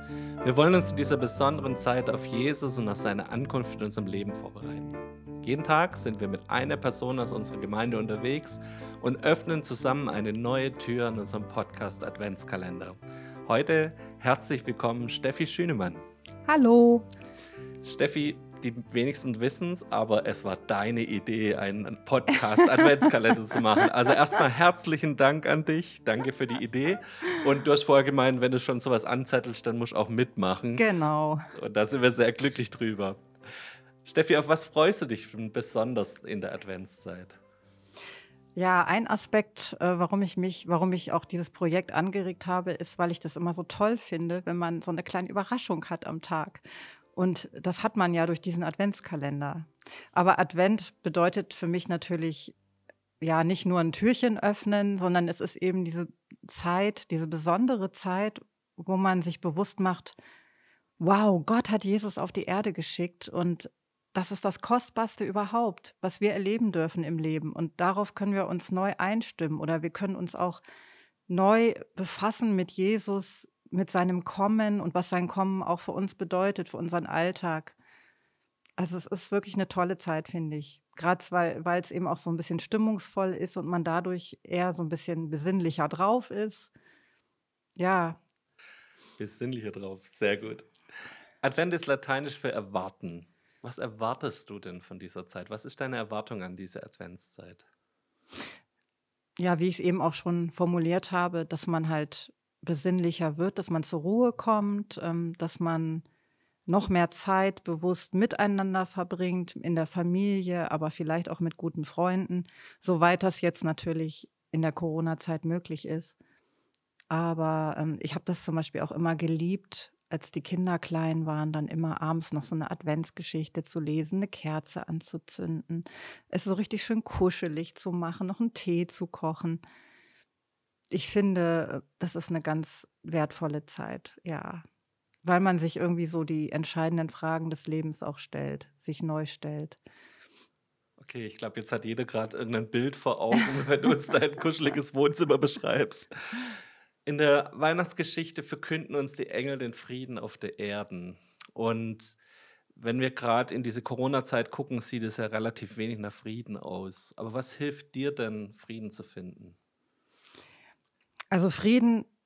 Wir wollen uns in dieser besonderen Zeit auf Jesus und auf seine Ankunft in unserem Leben vorbereiten. Jeden Tag sind wir mit einer Person aus unserer Gemeinde unterwegs und öffnen zusammen eine neue Tür in unserem Podcast Adventskalender. Heute herzlich willkommen Steffi Schünemann. Hallo. Steffi, die wenigsten wissen es, aber es war deine Idee, einen Podcast-Adventskalender zu machen. Also erstmal herzlichen Dank an dich. Danke für die Idee. Und du hast vorher gemeint, wenn du schon sowas anzettelst, dann musst du auch mitmachen. Genau. Und da sind wir sehr glücklich drüber. Steffi, auf was freust du dich besonders in der Adventszeit? Ja, ein Aspekt, äh, warum ich mich, warum ich auch dieses Projekt angeregt habe, ist, weil ich das immer so toll finde, wenn man so eine kleine Überraschung hat am Tag. Und das hat man ja durch diesen Adventskalender. Aber Advent bedeutet für mich natürlich ja nicht nur ein Türchen öffnen, sondern es ist eben diese Zeit, diese besondere Zeit, wo man sich bewusst macht, wow, Gott hat Jesus auf die Erde geschickt und das ist das Kostbarste überhaupt, was wir erleben dürfen im Leben. Und darauf können wir uns neu einstimmen oder wir können uns auch neu befassen mit Jesus, mit seinem Kommen und was sein Kommen auch für uns bedeutet, für unseren Alltag. Also es ist wirklich eine tolle Zeit, finde ich. Gerade weil, es eben auch so ein bisschen stimmungsvoll ist und man dadurch eher so ein bisschen besinnlicher drauf ist. Ja. Besinnlicher drauf, sehr gut. Advent ist lateinisch für erwarten. Was erwartest du denn von dieser Zeit? Was ist deine Erwartung an diese Adventszeit? Ja, wie ich es eben auch schon formuliert habe, dass man halt besinnlicher wird, dass man zur Ruhe kommt, ähm, dass man noch mehr Zeit bewusst miteinander verbringt, in der Familie, aber vielleicht auch mit guten Freunden, soweit das jetzt natürlich in der Corona-Zeit möglich ist. Aber ähm, ich habe das zum Beispiel auch immer geliebt, als die Kinder klein waren, dann immer abends noch so eine Adventsgeschichte zu lesen, eine Kerze anzuzünden, es so richtig schön kuschelig zu machen, noch einen Tee zu kochen. Ich finde, das ist eine ganz wertvolle Zeit, ja. Weil man sich irgendwie so die entscheidenden Fragen des Lebens auch stellt, sich neu stellt. Okay, ich glaube, jetzt hat jeder gerade irgendein Bild vor Augen, wenn du uns dein kuscheliges Wohnzimmer beschreibst. In der Weihnachtsgeschichte verkünden uns die Engel den Frieden auf der Erden. Und wenn wir gerade in diese Corona-Zeit gucken, sieht es ja relativ wenig nach Frieden aus. Aber was hilft dir denn, Frieden zu finden? Also Frieden